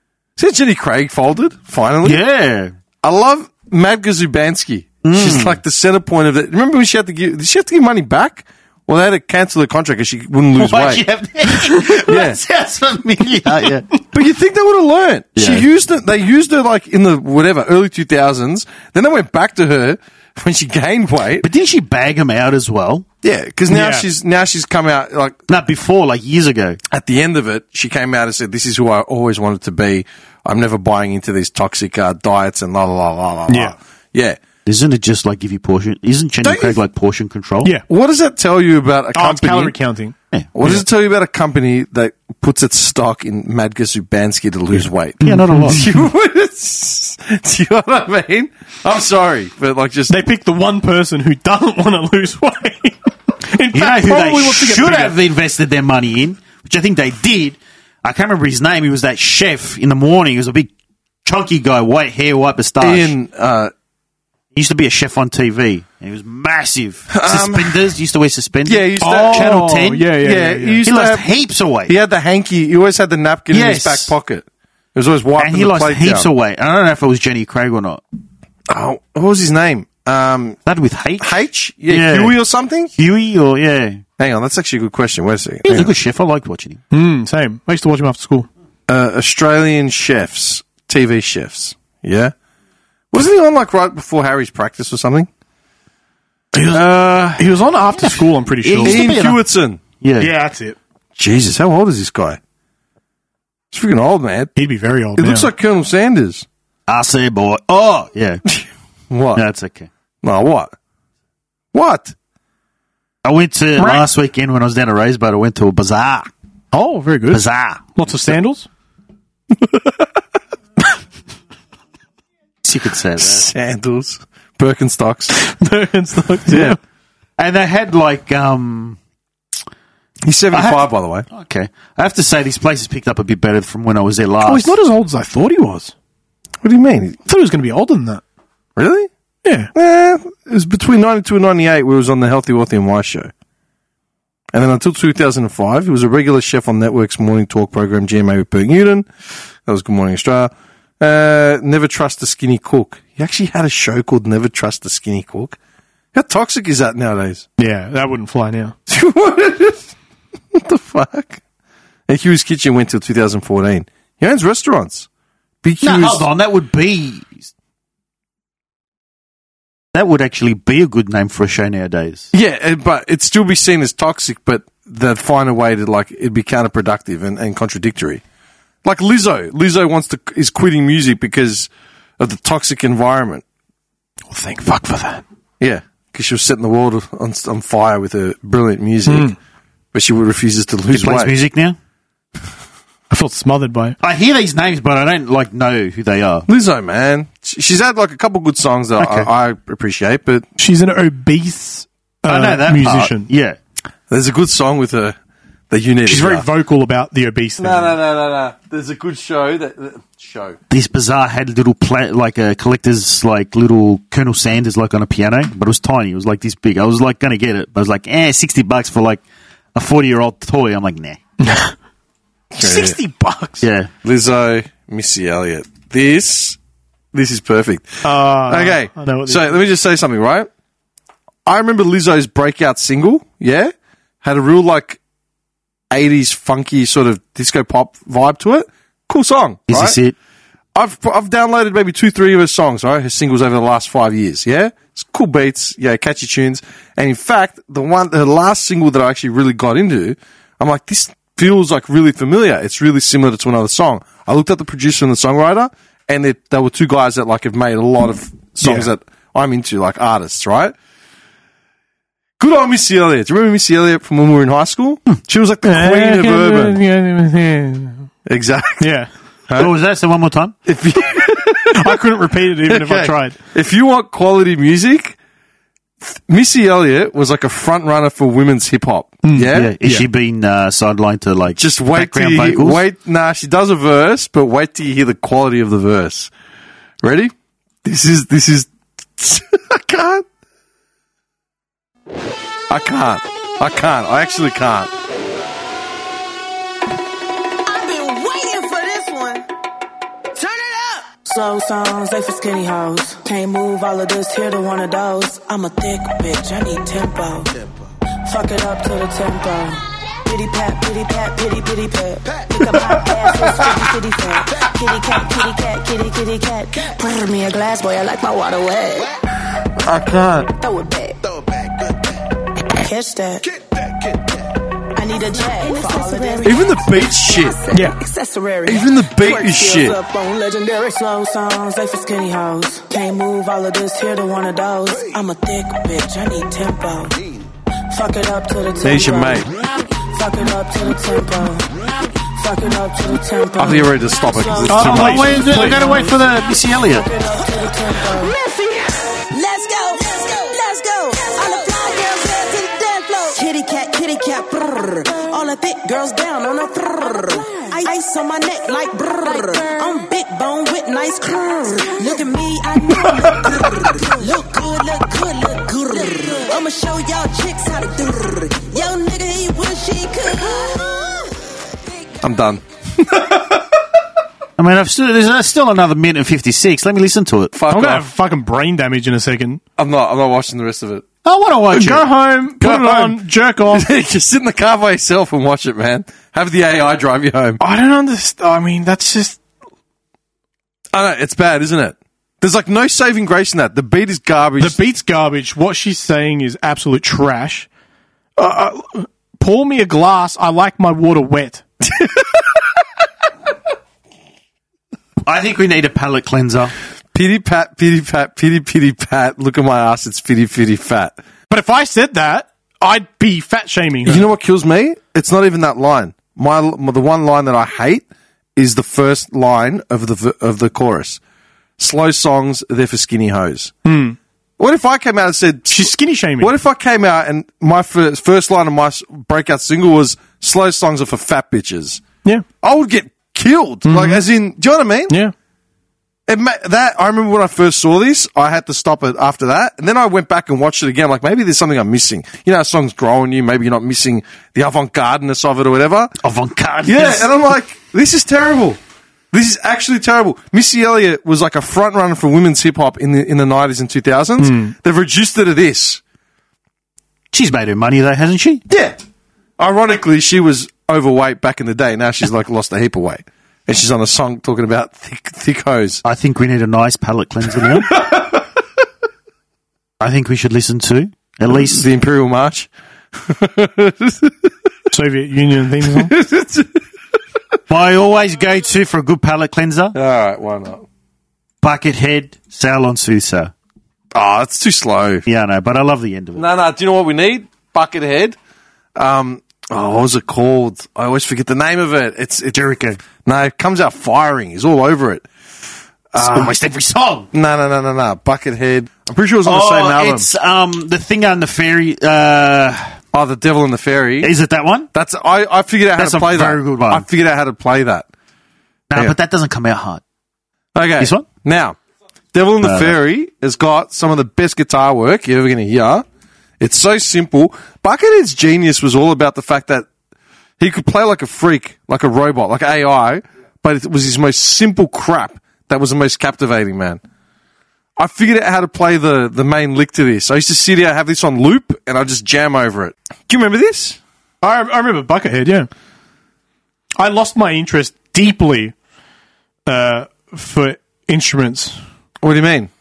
See how Jenny Craig folded? Finally? Yeah. I love Madga Zubanski. Hmm. She's like the center point of it. Remember when she had to give? Did she have to give money back? Well, they had to cancel the contract because she wouldn't lose Why'd weight. you have that? Yeah. that sounds familiar. yeah. But you think they would have learned? Yeah. She used it. They used her like in the whatever early two thousands. Then they went back to her when she gained weight. But didn't she bag him out as well? Yeah, because now Yeah. she's now she's come out like No, before, like years ago. at the end of it. She came out and said, "This is who I always wanted to be. I'm never buying into these toxic uh, diets and la la la la la." la." Yeah. yeah. Isn't it just like give you portion? Isn't Don't Jenny you Craig th- like portion control? Yeah. What does that tell you about a Oh, it's company? calorie counting. Yeah. What does it tell you about a company that puts its stock in Madga Zubanski to lose weight? Yeah, not a lot. Do you, do you know what I mean? I'm sorry, but like just They picked the one person who doesn't want to lose weight. In You know fact, probably who they wants to get should bigger. have invested their money in, which I think they did. I can't remember his name. He was that chef in the morning. He was a big, chunky guy, white hair, white moustache. Ian, uh, He used to be a chef on TV. And he was massive. suspenders. He used to wear suspenders. Um, yeah, he used to- oh, Channel Oh, 10. yeah, yeah, yeah, yeah, yeah. he used He to have, lost heaps of weight. he had the hanky. He always had the napkin in his Yes. back pocket. It was always wiping And he the lost plate heaps down. of weight. And I don't know if it was Jenny Craig or not. oh, what was his name? Um, That with H? H? Yeah, Yeah. Huey or something? Huey or, yeah. Hang on, that's actually a good question. Wait a second. He was Hang a on. good chef. I liked watching him. Hmm. Mm, same. I used to watch him after school. uh, Australian chefs, TV chefs. Yeah. Wasn't he on like right before Harry's practice or something? He was on after school, I'm pretty sure. He's Ian a bit of- Hewitson. Yeah. Yeah, that's it. Jesus, how old is this guy? He's freaking old, man. He'd be very old. It looks now. like Colonel Sanders. I say, boy. Oh, yeah. What? That's okay. No, what? What? I went to last weekend when I was down at Rosebud. I went to a bazaar. oh, very good. Bazaar. Lots of sandals. You could say that. Sandals. Birkenstocks. and stuff. yeah. And they had like, um, He's 75, I have- by the way. okay. I have to say this place has picked up a bit better from when I was there last. Oh, he's not as old as I thought he was. What do you mean? I thought he was going to be older than that. Really? Yeah. Eh, it was between 92 and 98 where it was on the Healthy, Wealthy and Wise show. And then until 2005, he was a regular chef on Network's morning talk program, GMA with Bert Newton. That was Good Morning Australia. Uh, Never Trust a Skinny Cook. He actually had a show called Never Trust a Skinny Cook. How toxic is that nowadays? Yeah, that wouldn't fly now. what the fuck? And Hughes Kitchen went till 2014. He owns restaurants. Big No, Hughes. hold on. That would be. That would actually be a good name for a show nowadays. Yeah, and- but it'd still be seen as toxic, but they'd find a way to like it'd be counterproductive and, and contradictory. Like Lizzo, Lizzo wants to is quitting music because of the toxic environment. Well, thank fuck for that. Hmm. Yeah, because she was setting the world on on fire with her brilliant music. but she refuses to lose He plays weight. music now. I felt smothered by it. I hear these names, but I don't like know who they are. Lizzo, man, She- she's had like a couple good songs that Okay. I, I appreciate, but She's an obese uh, I know that musician. Part. Yeah, there's a good song with her that you need. She's to very hear. vocal about the obese thing. No, no, no, no, no. There's a good show that, that show. these bizarre had little pla- like a collector's like little Colonel Sanders like on a piano, but it was tiny. It was like this big. I was like gonna get it, but I was like, eh, sixty bucks for like a forty year old toy. I'm like, nah. Sixty bucks. Yeah, Lizzo, Missy Elliott. This, this is perfect. Uh, okay, I know what so this- let me just say something, right? I remember Lizzo's breakout single. Yeah, had a real like '80s funky sort of disco pop vibe to it. Cool song. is right? this it? I've I've downloaded maybe two, three of her songs, right? Her singles over the last five years. Yeah, it's cool beats, yeah, catchy tunes. And in fact, the one, her last single that I actually really got into, I'm like, this feels like really familiar. It's really similar to another song. I looked up the producer and the songwriter, and it, there were two guys that like have made a lot of songs Yeah. that I'm into, like artists, right? Good old Missy Elliott. Do you remember Missy Elliott from when we were in high school? Hmm. She was like the queen of urban. Exactly. Yeah. What was that? So one more time. If you- I couldn't repeat it even if I Okay. tried. If you want quality music, Missy Elliott was like a front runner for women's hip hop. yeah? Hmm, Yeah, is she being uh, sidelined to like Just wait till background you hear- vocals? wait. Nah, she does a verse, but wait till you hear the quality of the verse. Ready? This is this is. I can't. I can't. I can't. I actually can't. I've been waiting for this one. Turn it up. Slow songs, they for skinny hoes. Can't move all of this here to one of those. I'm a thick bitch, I need tempo. Fuck it up to the tempo. Pity pat, pity pat, pity pity pat. Pick up my ass, it's kitty kitty fat. Kitty cat, kitty cat, kitty kitty cat. Pour me a glass, boy, I like my water wet. I can't. Throw it back. Catch that. I need a jack for all of this. Even the beat shit. Yeah. Accessory. Even the beat Twerk is skills shit. Up on legendary slow songs, they for skinny hoes. Can't move all of this here to one of those. I'm a thick bitch, I need tempo. Fuck it up to the tempo. There's your mate. Fuck it up to the tempo. Fuck it up to the tempo. I think you're ready to stop it 'cause it's Oh, Slow too songs, much. fuck Wait, I gotta wait for the Missy Elliott. it up to the tempo. Let's go, let's go, let's go. All the fly girls dance to the dance floor. Kitty cat, kitty cat, brrr. All the thick girls down on the brrr. I- Ice on my neck like brrr. I'm big bone with nice curve. Look at me, I know I look good. Look good, look good, look good. I'ma show y'all chicks how to do. Yo nigga, he wish he could. I'm done. I mean, I've still, there's uh, still another minute and fifty six. Let me listen to it. Fuck I'm gonna have off. fucking brain damage in a second. I'm not. I'm not watching the rest of it. I want to watch Go it. home, Go put it home. on, jerk off. just sit in the car by yourself and watch it, man. Have the AI drive you home. I don't understand. I mean, that's just I know, it's bad, isn't it? There's like no saving grace in that. The beat is garbage. the beat's garbage. What she's saying is absolute trash. Uh, uh, pour me a glass. I like my water wet. I think we need a palate cleanser. pity pat, pity pat, pity pity pat. Look at my ass, it's fitty fitty fat. But if I said that, I'd be fat shaming her. You know what kills me? It's not even that line. My, my the one line that I hate is the first line of the v- of the chorus. Slow songs, they're for skinny hoes. What if I came out and said Hmm. she's skinny shaming. What if I came out and my first, first line of my s- breakout single was "Slow songs are for fat bitches"? yeah, Mm-hmm. I would get killed. Like, as in, do you know what I mean? yeah. It ma- that I remember when I first saw this, I had to stop it after that, and then I went back and watched it again. Like, maybe there's something I'm missing. You know, a song's growing you. Maybe you're not missing the avant-gardeness of it or whatever. Avant garde. Yeah, and I'm like, this is terrible. This is actually terrible. Missy Elliott was like a front runner for women's hip hop in the in the 90s and 2000s. They've reduced it to this. she's made her money though, hasn't she? Yeah. Ironically, she was overweight back in the day. Now she's like lost a heap of weight. And she's on a song talking about thick, thick hoes. I think we need a nice palate cleanser now. I think we should listen to at least. The Imperial March. Soviet Union theme song. I always go to for a good palate cleanser. All right, why not? Buckethead, Salon Sousa. Oh, it's too slow. Yeah, I know, but I love the end of it. No, no. Do you know what we need? Buckethead. Um, Oh, what was it called? I always forget the name of it. It's, it's Jericho. No, it comes out firing. He's all over it. It's almost every song. No, no, no, no, no. Buckethead. I'm pretty sure it was on the Oh, same album. It's um the thing on the ferry. Uh, oh, the Devil and the Fairy. Is it that one? That's I. I figured out how That's to a play that. very good one. I figured out how to play that. No, Yeah. but that doesn't come out hard. Okay. This one? Now, Devil and the Uh, Fairy has got some of the best guitar work you're ever going to hear. It's so simple. Buckethead's genius was all about the fact that he could play like a freak, like a robot, like AI, but it was his most simple crap that was the most captivating, man. I figured out how to play the, the main lick to this. I used to sit here, have this on loop, and I just jam over it. Do you remember this? I, I remember Buckethead, yeah. I lost my interest deeply uh, for instruments What do you